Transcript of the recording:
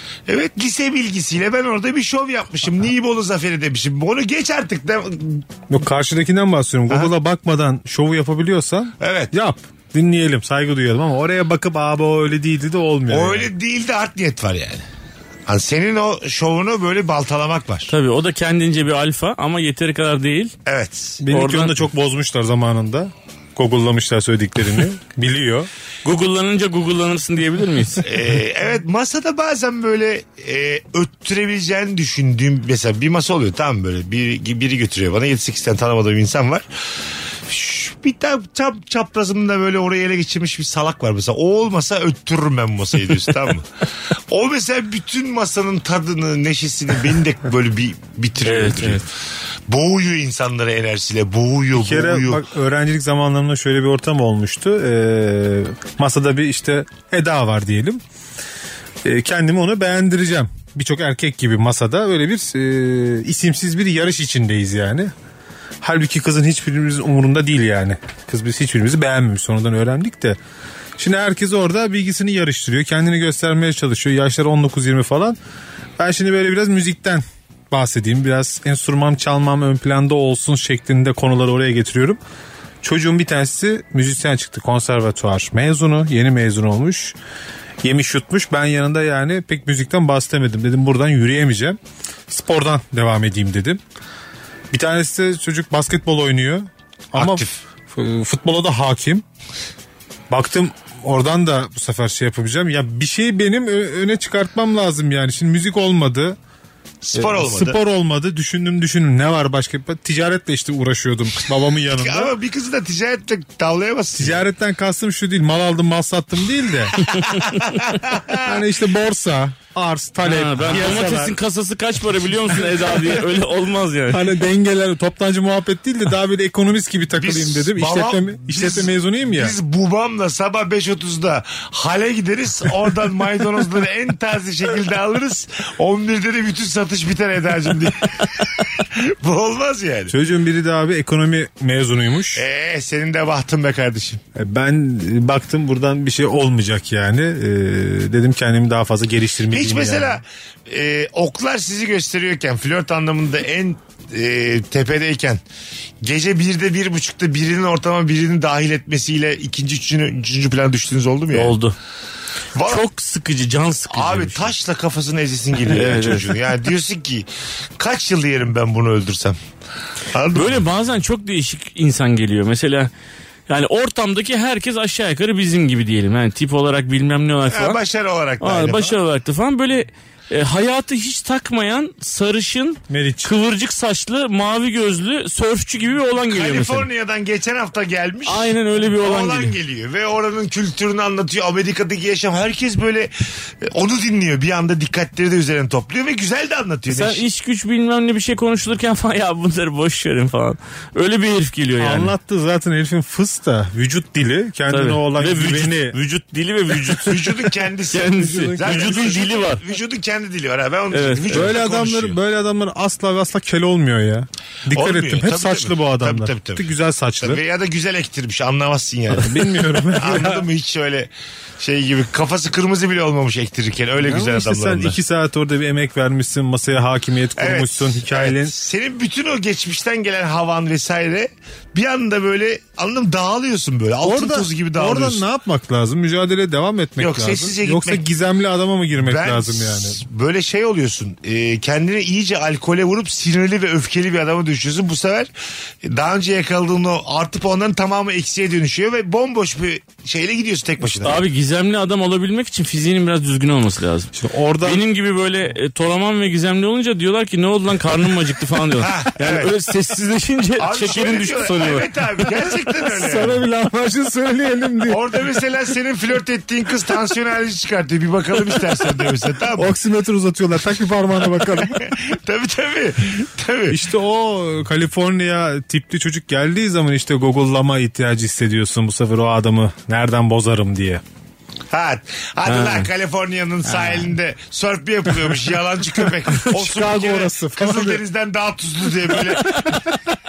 Evet lise bilgisiyle ben orada bir şov yapmışım. Nibolu Zaferi demişim. Onu geç artık. De... Yok karşıdakinden bahsediyorum. Google'a bakmadan şovu yapabiliyorsan Evet. yap. Dinleyelim, saygı duyalım ama oraya bakıp abi o öyle değildi de olmuyor. O yani. öyle değil de art niyet var yani. Hani senin o şovunu böyle baltalamak var. Tabii o da kendince bir alfa ama yeteri kadar değil. Evet. Benim Oradan- onu da çok bozmuşlar zamanında. Google'lamışlar söylediklerini. Biliyor. Google'lanınca Google'lanırsın diyebilir miyiz? Ee, evet masada bazen böyle e, öttürebileceğini düşündüğüm mesela bir masa oluyor tamam mı? böyle bir, biri götürüyor bana 7-8 tane tanımadığım insan var. bir tam, tam çaprazımda böyle orayı ele geçirmiş bir salak var mesela. O olmasa öttürürüm ben bu masayı diyorsun tamam mı? O mesela bütün masanın tadını, neşesini beni de böyle bir bitiriyor. Evet, öldürüyor. evet. Boğuyor insanları enerjisiyle. Boğuyor, Bir kere boğuyor. bak öğrencilik zamanlarında şöyle bir ortam olmuştu. Ee, masada bir işte Eda var diyelim. Ee, kendimi ona beğendireceğim. Birçok erkek gibi masada öyle bir e, isimsiz bir yarış içindeyiz yani. Halbuki kızın hiçbirimizin umurunda değil yani. Kız biz hiçbirimizi beğenmemiş sonradan öğrendik de. Şimdi herkes orada bilgisini yarıştırıyor. Kendini göstermeye çalışıyor. Yaşları 19-20 falan. Ben şimdi böyle biraz müzikten bahsedeyim. Biraz enstrüman çalmam ön planda olsun şeklinde konuları oraya getiriyorum. Çocuğun bir tanesi müzisyen çıktı. Konservatuar mezunu. Yeni mezun olmuş. Yemiş yutmuş. Ben yanında yani pek müzikten bahsedemedim. Dedim buradan yürüyemeyeceğim. Spordan devam edeyim dedim. Bir tanesi de çocuk basketbol oynuyor. Ama Aktif. f- futbola da hakim. Baktım oradan da bu sefer şey yapabileceğim. Ya bir şeyi benim ö- öne çıkartmam lazım yani. Şimdi müzik olmadı. Spor olmadı. e, Spor olmadı. Düşündüm düşündüm. Ne var başka? Ticaretle işte uğraşıyordum babamın yanında. Ama bir kızı da ticaretle tavlayamazsın. Ticaretten kastım şu değil. Mal aldım mal sattım değil de. hani işte borsa, arz, talep, Ha, ben piyasalar. domatesin kasası kaç para biliyor musun Eda diye öyle olmaz yani. Hani dengeler, toptancı muhabbet değil de daha böyle ekonomist gibi takılayım dedim. babam- işletme, işletme biz- mezunuyum ya. Biz babamla sabah 5.30'da hale gideriz. Oradan maydanozları en taze şekilde alırız. 11'de de bütün satış biter Eda'cığım diye. Bu olmaz yani. Çocuğun biri de abi ekonomi mezunuymuş. Ee, senin de bahtın be kardeşim. Ben e, baktım buradan bir şey olmayacak yani. E, dedim kendimi daha fazla geliştirmeyeyim. Hiç mesela e, oklar sizi gösteriyorken flört anlamında en e, tepedeyken gece birde bir buçukta birinin ortama birini dahil etmesiyle ikinci üçüncü, üçüncü plana düştüğünüz oldu mu ya? Oldu. Vallahi- Çok sıkıcı, can sıkıcı. Abi bir şey. taşla kafasını ezesin geliyor ya çocuğun. Yani diyorsun ki kaç yıl yerim ben bunu öldürsem. Anladın mı? Böyle bazen çok değişik insan geliyor. Mesela yani ortamdaki herkes aşağı yukarı bizim gibi diyelim. Yani tip olarak bilmem ne olarak Ha, falan. başarı olarak da. Aa, aynı başarı olarak da falan böyle e, hayatı hiç takmayan sarışın Meriç. kıvırcık saçlı mavi gözlü sörfçü gibi bir olan falan. geliyor mesela. Kaliforniya'dan geçen hafta gelmiş. Aynen öyle bir olan, Oğlan geliyor. geliyor ve oranın kültürünü anlatıyor. Amerika'daki yaşam herkes böyle e, onu dinliyor. Bir anda dikkatleri de üzerine topluyor ve güzel de anlatıyor. Sen Neş- iş güç bilmem ne bir şey konuşulurken falan ya bunları boş verin falan. Öyle bir herif geliyor yani. Anlattı zaten herifin fıs da vücut dili kendine Tabii. olan ve vücut, güveni. vücut dili ve vücut. Vücudun kendisi. Kendisi. Vücudun vücudun- dili var. Vücudun kendi dili var. Ha. Ben onu Evet. Vücudun Böyle adamlar konuşuyor. böyle adamlar asla ve asla kel olmuyor ya. Dikkat Olmuyor. ettim. Hep Tabii, saçlı tabii. bu adamlar. Tabii, tabii, tabii. Güzel saçlı. Tabii ya da güzel ektirmiş anlamazsın yani. Bilmiyorum. Anladın mı hiç öyle şey gibi kafası kırmızı bile olmamış ektirirken öyle Ama güzel işte adamlar sen onlar. iki saat orada bir emek vermişsin. Masaya hakimiyet kurmuşsun. Hikayenin Evet. Senin bütün o geçmişten gelen havan vesaire bir anda böyle anladım dağılıyorsun böyle altın Orada, tozu gibi orada dağılıyorsun. ne yapmak lazım? Mücadeleye devam etmek Yok, lazım. sessizce Yoksa gitmek- gizemli adama mı girmek Ben lazım yani? s- Böyle şey oluyorsun. e, kendini iyice alkole vurup sinirli ve öfkeli bir adama düşüyorsun. Bu sefer e, daha önce yakaladığın o artı puanların tamamı eksiye dönüşüyor ve bomboş bir şeyle gidiyorsun tek başına. Abi gizemli adam olabilmek için fiziğinin biraz düzgün olması lazım. Orada Benim gibi böyle e, toraman ve gizemli olunca diyorlar ki ne oldu lan karnım mı acıktı falan diyorlar. Yani evet. öyle sessizleşince Abi şöyle şekerin düştü diyorlar, sanıyorlar. Evet abi gerçekten öyle. yani. sana bir lahmacun söyleyelim diye. Orada mesela senin flört ettiğin kız tansiyon alerji çıkartıyor. Bir bakalım istersen diyor mesela. Tamam mı? Oksimetre uzatıyorlar. Tak bir parmağına bakalım. tabii tabii. Tabii. İşte o Kaliforniya tipli çocuk geldiği zaman işte Google'lama ihtiyacı hissediyorsun bu sefer o adamı nereden bozarım diye. Ha, hadi lan Kaliforniya'nın sahilinde sörf bir yapılıyormuş yalancı köpek. O su Chicago bir kere orası falan Kızıldeniz'den daha tuzlu diye böyle